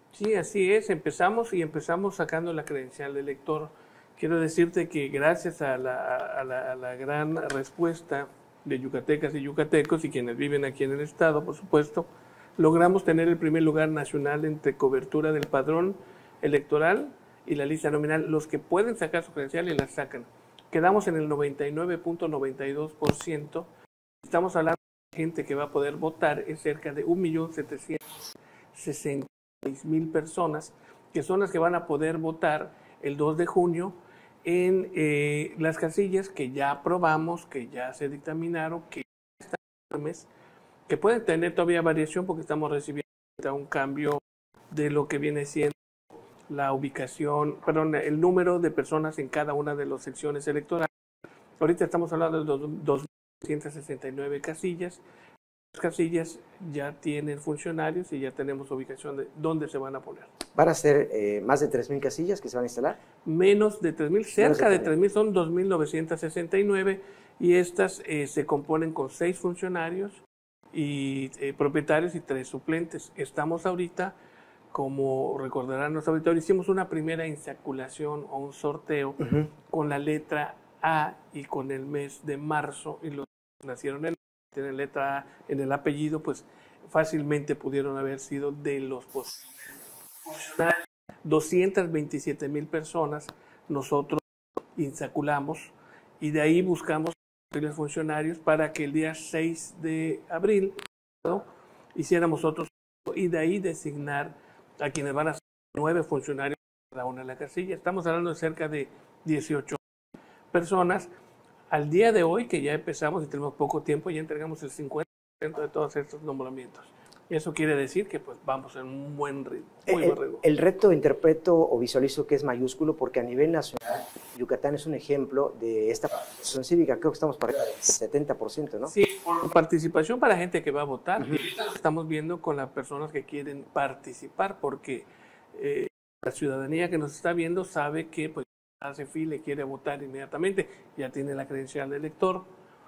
Sí, así es, empezamos y empezamos sacando la credencial de elector. Quiero decirte que gracias a la, a la- a la gran respuesta de yucatecas y yucatecos y quienes viven aquí en el estado, por supuesto, logramos tener el primer lugar nacional entre cobertura del padrón electoral y la lista nominal. Los que pueden sacar su credencial y la sacan. Quedamos en el 99.92%. Estamos hablando de gente que va a poder votar, es cerca de 1.766.000 personas, que son las que van a poder votar el 2 de junio en eh, las casillas que ya aprobamos, que ya se dictaminaron, que están firmes, que pueden tener todavía variación porque estamos recibiendo un cambio de lo que viene siendo la ubicación, perdón, el número de personas en cada una de las secciones electorales. Ahorita estamos hablando de dos- 269 casillas. Las casillas ya tienen funcionarios y ya tenemos ubicación de dónde se van a poner. Van a ser eh, más de 3.000 casillas que se van a instalar. Menos de 3.000, cerca de 3.000. 3.000 son 2.969 y estas eh, se componen con seis funcionarios y eh, propietarios y tres suplentes. Estamos ahorita, como recordarán los auditores, hicimos una primera insaculación o un sorteo con la letra A y con el mes de marzo y los que nacieron en tienen letra A en el apellido, pues fácilmente pudieron haber sido de los posibles funcionarios. 227 mil personas nosotros insaculamos y de ahí buscamos posibles funcionarios para que el día 6 de abril ¿no? hiciéramos otros y de ahí designar a quienes van a ser nueve funcionarios cada una de la casilla. Estamos hablando de cerca de 18 personas. Al día de hoy, que ya empezamos y tenemos poco tiempo, ya entregamos el 50% de todos estos nombramientos. Eso quiere decir que pues vamos en un buen ritmo, muy el, buen ritmo. el reto interpreto o visualizo que es mayúsculo porque a nivel nacional Yucatán es un ejemplo de esta participación cívica. Creo que estamos para el 70%, ¿no? Sí, por participación para gente que va a votar. Estamos viendo con las personas que quieren participar, porque eh, la ciudadanía que nos está viendo sabe que pues, hace fila y quiere votar inmediatamente, ya tiene la credencial de elector.